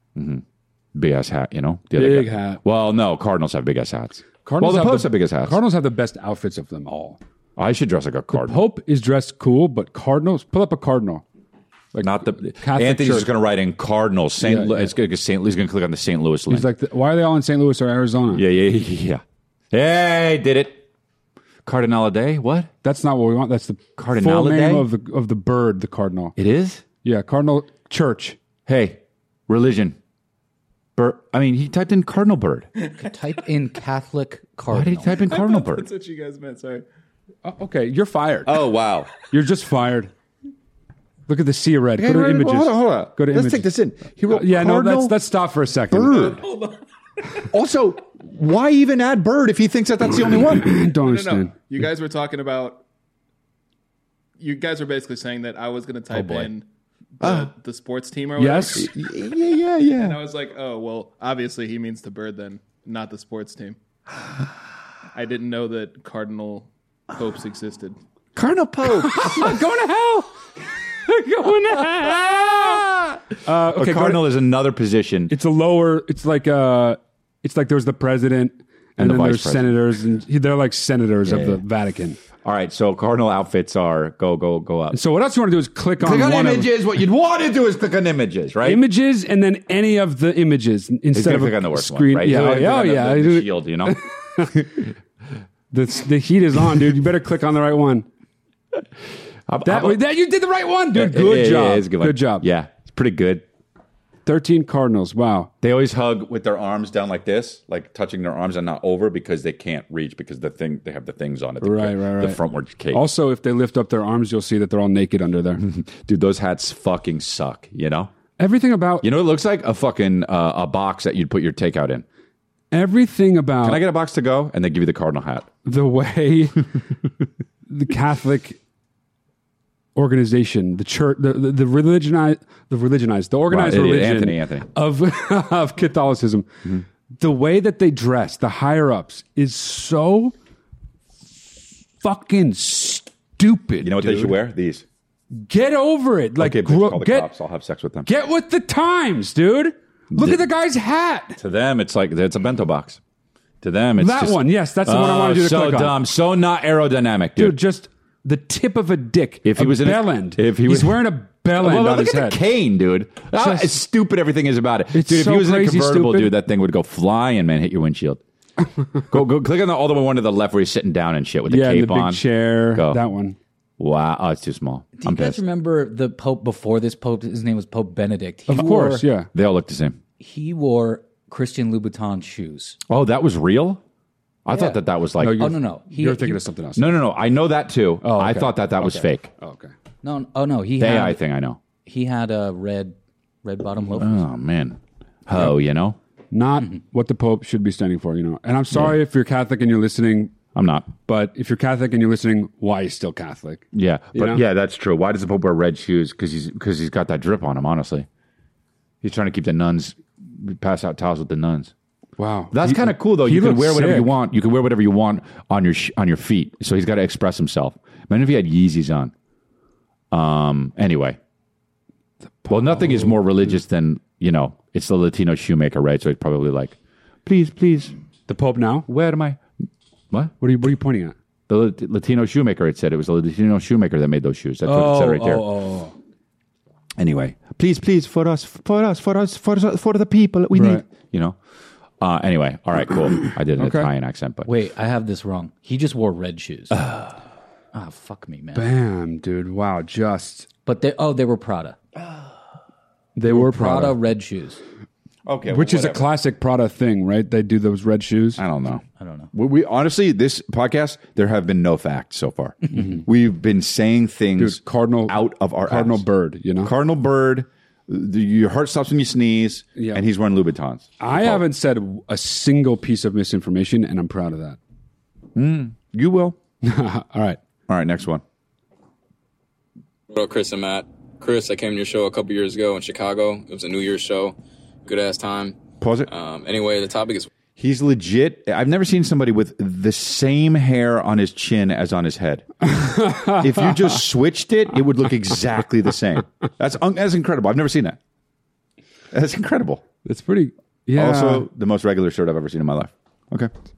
Big ass hat, you know? The other Big guy- hat. Well, no, Cardinals have big ass hats. Cardinals well, the have Popes the- have big ass hats. Cardinals have the best outfits of them all. I should dress like a Cardinal. Pope is dressed cool, but Cardinals. Pull up a Cardinal. Not the Catholic Anthony's Church. just going to write in Cardinals. Saint Yeah, Lu- yeah. it's going to Saint. He's going to click on the Saint Louis link. He's like, the, why are they all in St. Louis or Arizona? yeah, yeah, yeah, yeah. Hey, did it? Cardinal a day? What? That's not what we want. That's the full Cardinalidae? name of the of the bird, the cardinal. It is. Yeah, Cardinal Church. Hey, religion. Bird. I mean, he typed in Cardinal bird. Type in Catholic Why did he cardinal. type in Cardinal bird? That's what you guys meant. Sorry. Oh, okay, you're fired. Oh wow. You're just fired. Look at the sea of red. Go to Hey, wait, images. Hold on, hold on. Go to images. Let's Uh, take this in. He wrote Yeah, no, Cardinal let's, let's stop for a second. bird. also, why even add bird if he thinks that that's the only one? Don't No, no, understand. no. You guys were talking about. You guys were basically saying that I was going to type boy. in the, the sports team or whatever. Yes, yeah, yeah, yeah. And I was like, oh, well, obviously he means the bird then, not the sports team. I didn't know that Cardinal popes existed. Cardinal going Pope. to hell. going to hell. Uh, okay, a go to- cardinal is another position. it's a lower. It's like uh, it's like there's the president, and, the then vice there's president. senators, and they're like senators of Yeah, the yeah. Vatican. All right, so cardinal outfits are go, go, go up. So what else you want to do is click, Click on one of- images. What you'd want to do is click on images, right? images and then any of the images instead Instead of click a on the worst screen. one, right? Yeah, So oh, click on the- yeah. the, the The, shield, you know. the heat is on, dude. You better click on the right one. I'm- That I'm- way, that you did the right one, dude. Yeah, yeah, Good yeah, job. it's a good, one. job. Yeah, it's pretty good. Thirteen Cardinals. Wow. They always hug with their arms down like this, like touching their arms and not over because they can't reach because the thing they have the things on it. The, Right, right, right. The frontward cape. Also, if they lift up their arms, you'll see that they're all naked under there. Dude, those hats fucking suck. You know. everything about You know, it looks like a fucking uh, a box that you'd put your takeout in. everything Can I about get a box to go? And they give you the cardinal hat. the way the Catholic organization, the church, the the, the religionized, the religionized, the organized Wow, idiot. religion, Anthony, Anthony. Mm-hmm. of of Catholicism, the way that they dress, the higher ups, is so fucking stupid. You know what they should wear? These. Get over it. Like Okay, bitch, gro- call the get cops. I'll have sex with them. get with the times, dude. Look at the guy's hat. to them, it's like it's a bento box. To them, it's That just- one, yes, that's the one I Oh, wanted you to so click on. dumb, so not aerodynamic, dude. Dude, just the tip of a dick. If he a was in a- bell end, if he was- he's wearing a bell Well, end well, on look his head. at the cane, dude. How Just- stupid everything is about it, It's dude. If so he was in a crazy convertible, stupid. dude, that thing would go flying, man. Hit your windshield. go, go, click on the all the way one to the left where he's sitting down and shit with the yeah, in cape the big on. chair. Go. That one. Wow, oh, it's too small. Do I'm you guys pissed. remember the Pope before this Pope? His name was Pope Benedict. He Of course, yeah. They all look the same. He wore Christian Louboutin shoes. Oh, that was real. I thought that that was like Oh no, no, he, You're thinking he- of something else. No, no, no. I know that too. okay. I thought that that was fake. Oh, okay. no, oh no, he The had AI thing I know. he had a red red bottom loafers. Oh man. Oh, you know? Not what the Pope should be standing for, you know. And I'm sorry if you're Catholic and you're listening, I'm not. but if you're Catholic and you're listening, why are you still Catholic? Yeah, but know? yeah, that's true. Why does the Pope wear red shoes? Because he's because he's got that drip on him. Honestly, he's trying to keep the nuns pass out towels with the nuns. Wow. That's He- kind of cool though. he You can looks wear whatever you sick. want. You can wear whatever you want on your sh- on your feet. So he's got to express himself. Imagine if he had Yeezys on. Um. Anyway, well, nothing is more religious than you know. It's the Latino shoemaker, right? So he's probably like, please, please, The Pope now? where am I? What? What are you, what are you pointing at? The Lat- Latino shoemaker. It said it was the Latino shoemaker that made those shoes. That's what it said right there. oh, Anyway, please, please, for us, for us, for us, for us, for the people that we Right. need. You know. Uh, anyway, all right, cool. I did an Okay. Italian accent, but wait, I have this wrong. He just wore red shoes. Ah, fuck me, man. Bam, dude. Wow, just. but they oh, they were Prada. They were Prada, Prada, red shoes. okay, which is a classic Prada thing, right? They do those red shoes. I don't know. I don't know. We, we honestly, this podcast, there have been no facts so far. We've been saying things Mm-hmm. Dude, Cardinal out of our Cardinal ass. Bird, you know? Cardinal Bird, the- your heart stops when you sneeze, Yeah. and he's wearing Louboutins. I haven't said a single piece of misinformation, and I'm proud of that. You will. All right. All right, next one. What up, Chris and Matt? Chris, I came to your show a couple years ago in Chicago. It was a New Year's show. Good ass time. Pause it. Um, anyway, the topic is He's legit. I've never seen somebody with the same hair on his chin as on his head. if you just switched it, it would look exactly the same. That's un- that's incredible. I've never seen that. That's incredible. That's pretty. Yeah. Also, the most regular shirt I've ever seen in my life. Okay.